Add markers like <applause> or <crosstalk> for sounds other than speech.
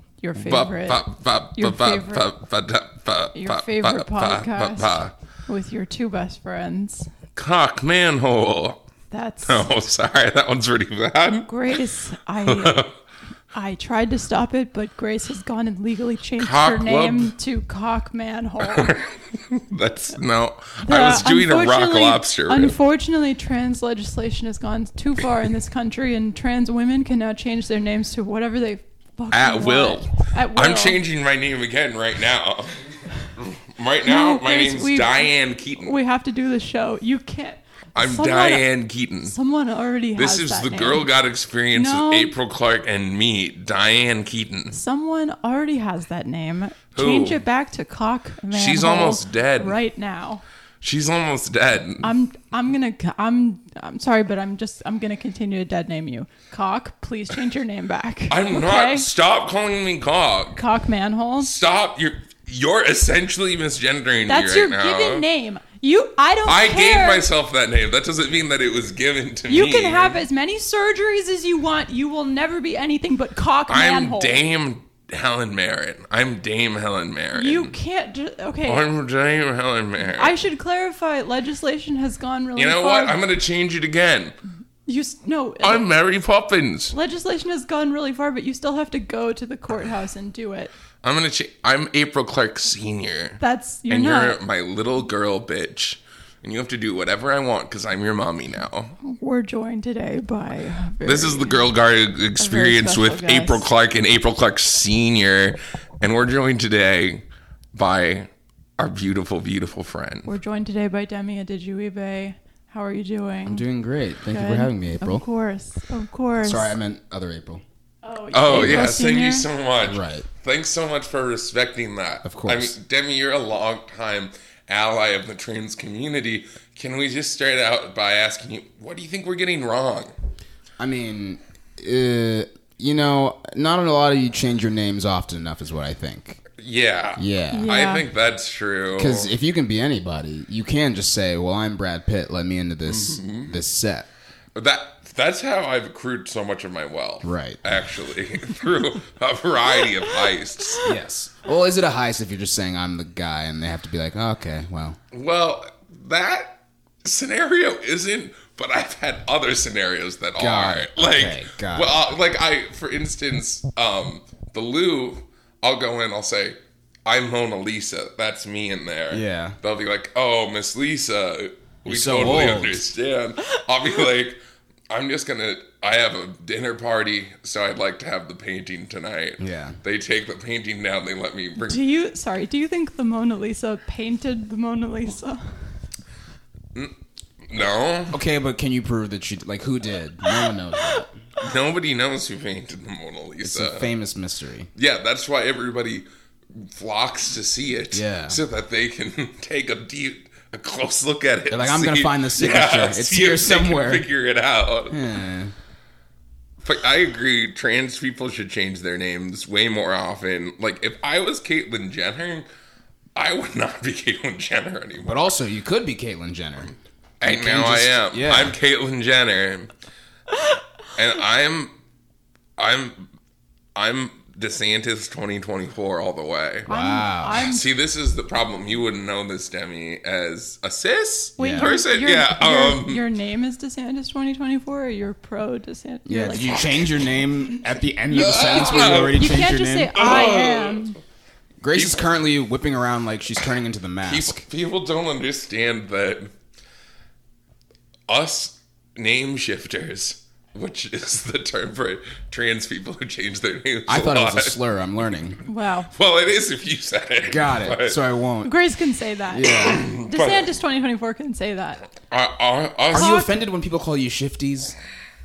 Your Ba- favorite. ba- ba- Your ba- ba- favorite- ba- ba- da- ba- Your ba- favorite ba- ba- ba- podcast. ba. With your two best friends. Cock manhole. That's Oh, <laughs> sorry, that one's pretty bad. <laughs> Grace. I I tried to stop it, but Grace has gone and legally changed her Cock name Lub- to Cock <laughs> Manhole. That's no. I was doing a rock Unfortunately- lobster. Unfortunately, trans legislation has gone too far in this country, and trans women can now change their names to whatever they fucking at want. will. At will. I'm changing my name again right now. Right now, No, my Grace, name's we- Diane Keaton. We have to do the show. You can't. I'm someone- Diane Keaton. Someone already has This is that the name. Girl God Experience No. with April Clark and me, Diane Keaton. Someone already has that name. Who? Change it back to cock. She's Manhole almost dead. right now. She's almost dead. I'm I'm gonna c- I'm I'm sorry, but I'm just I'm gonna continue to dead name you. Cock, please change your name back. <laughs> I'm not. Stop calling me Gog. cock manhole. Stop. You're you're essentially misgendering That's me your right now. given name. You I don't I care. gave myself that name. That doesn't mean that it was given to You me. can have as many surgeries as you want. You will never be anything but cock I'm manhole. Dame Helen Marin. I'm Dame Helen Marin. You can't. Ju- okay. I'm Dame Helen Marin. I should clarify. Legislation has gone really. you know far. what? I'm gonna change it again. You s- no. I'm Mary Poppins. legislation has gone really far, but you still have to go to the courthouse and do it. I'm gonna change. I'm April Clark Senior. That's you're and not. you're my little girl bitch. And you have to do whatever I want because I'm your mommy now. We're joined today by. a very- This is the Girl Guard experience special with guest. April Clark and April Clark Sr. And we're joined today by our beautiful, beautiful friend. We're joined today by Demi Adijuibe. How are you doing? I'm doing great. Thank you for having me, Of April. course, of course. Sorry, I meant other April. Oh, Oh, April yes. Thank Senior? you so much. Right. Thanks so much for respecting that. Of course. I mean, Demi, you're a long time ally of the trans community. Can we just start out by asking you, what do you think we're getting wrong? I mean, uh, you know, not a lot of you change your names often enough, is what I think. Yeah. Yeah. Yeah. I think that's true. Because if you can be anybody, you can just say, "Well, I'm Brad Pitt. Let me into this this set." That that's how I've accrued so much of my wealth. Right. Actually, <laughs> through a variety of heists. Yes. Well, is it a heist if you're just saying I'm the guy and they have to be like, "Oh, "Okay, well, Well, that scenario isn't, but I've had other scenarios that Got are it. like Okay, got well, like I for instance, um the Lou, I'll go in, I'll say I'm Mona Lisa. That's me in there. Yeah. They'll be like, "Oh, Miss Lisa, we You're so totally old." understand." I'll <laughs> be like, "I'm just gonna. I have a dinner party, so I'd like to have the painting tonight." Yeah. They take the painting down. They let me bring. Do you sorry? Do you think the Mona Lisa painted the Mona Lisa? no, okay." But can you prove that you like who did? No one knows. That. nobody knows who painted the Mona It's Lisa. a famous mystery. Yeah, that's why everybody flocks to see it. Yeah. So that they can <laughs> take a deep, a close look at it. They're like, and "I'm gonna find the signature. <laughs> It's see here if they can somewhere." Figure it out. Eh. But I agree. Trans people should change their names way more often. Like, if I was Caitlyn Jenner, I would not be <laughs> Caitlyn Jenner anymore. But also, you could be Caitlyn Jenner. And can now I just- am. yeah. I'm Caitlyn <laughs> Jenner, and I'm, I'm, I'm DeSantis 2024 all the way. Oh, Wow. I'm, I'm See, this is the problem. You wouldn't know this, Demi, as a cis wait, Yeah. your- person. your- yeah. Your, um, your name is DeSantis 2024, or you're pro DeSantis? Yeah, You're like, did you change your name at the end of the sentence where you Yeah. already you changed can't your just name? say I Oh. am. Grace is currently whipping around like she's turning into the people, mask. people don't understand that us name shifters, which is the term for trans people who change their names. I a thought it was a lot. <laughs> slur. I'm learning. Wow. Well, it is if you said it. Got it. but- so I won't. Grace can say that. Yeah. DeSantis 2024 can say that. Are- are- us- Are you offended when people call you shifties?